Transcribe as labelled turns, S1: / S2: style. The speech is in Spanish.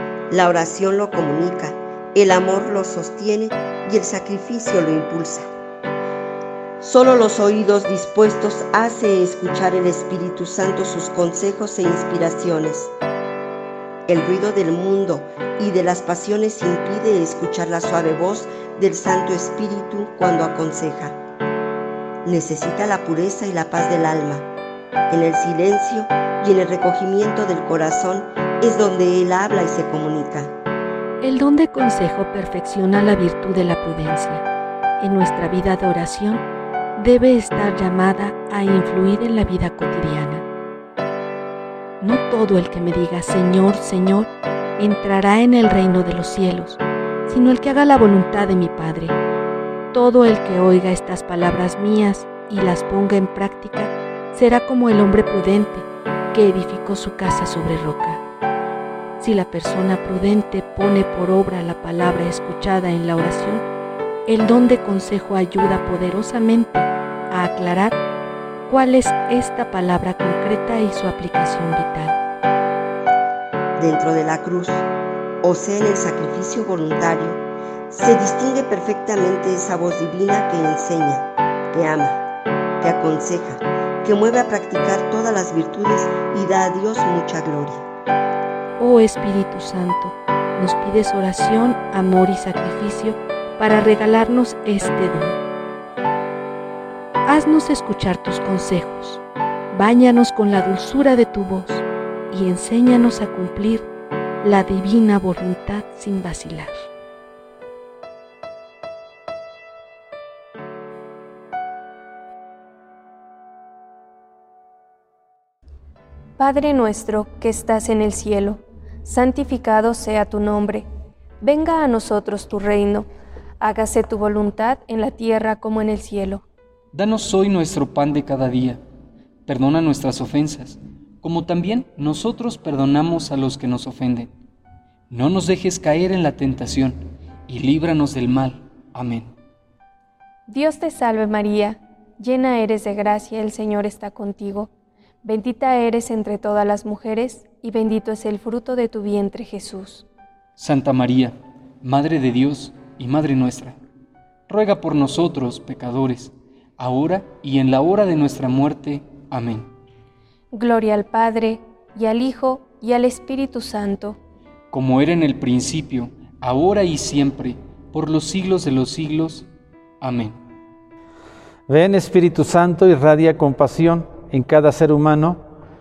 S1: La oración lo comunica, el amor lo sostiene y el sacrificio lo impulsa. Solo los oídos dispuestos hace escuchar el Espíritu Santo sus consejos e inspiraciones. El ruido del mundo y de las pasiones impide escuchar la suave voz del Santo Espíritu cuando aconseja. Necesita la pureza y la paz del alma. En el silencio y en el recogimiento del corazón es donde Él habla y se comunica.
S2: El don de consejo perfecciona la virtud de la prudencia. En nuestra vida de oración debe estar llamada a influir en la vida cotidiana. No todo el que me diga Señor, Señor, entrará en el reino de los cielos, sino el que haga la voluntad de mi Padre. Todo el que oiga estas palabras mías y las ponga en práctica será como el hombre prudente que edificó su casa sobre roca. Si la persona prudente pone por obra la palabra escuchada en la oración, el don de consejo ayuda poderosamente a aclarar cuál es esta palabra concreta y su aplicación vital.
S1: dentro de la cruz, o sea, en el sacrificio voluntario, se distingue perfectamente esa voz divina que enseña, que ama, que aconseja, que mueve a practicar todas las virtudes y da a Dios mucha gloria.
S2: Oh Espíritu Santo, nos pides oración, amor y sacrificio para regalarnos este don. Haznos escuchar tus consejos. Báñanos con la dulzura de tu voz. y enséñanos a cumplir la divina voluntad sin vacilar.
S3: Padre nuestro que estás en el cielo, santificado sea tu nombre. Venga a nosotros tu reino. Hágase tu voluntad en la tierra como en el cielo.
S4: Danos hoy nuestro pan de cada día. Perdona nuestras ofensas, como también nosotros perdonamos a los que nos ofenden. No nos dejes caer en la tentación, y líbranos del mal. Amén.
S3: Dios te salve María, llena eres de gracia, el Señor está contigo. Bendita eres entre todas las mujeres, y bendito es el fruto de tu vientre Jesús.
S4: Santa María, Madre de Dios y Madre nuestra, ruega por nosotros pecadores, ahora y en la hora de nuestra muerte. Amén.
S3: Gloria al Padre, y al Hijo, y al Espíritu Santo,
S4: Como era en el principio, ahora y siempre, por los siglos de los siglos. Amén.
S5: Ven Espíritu Santo, irradia compasión en cada ser humano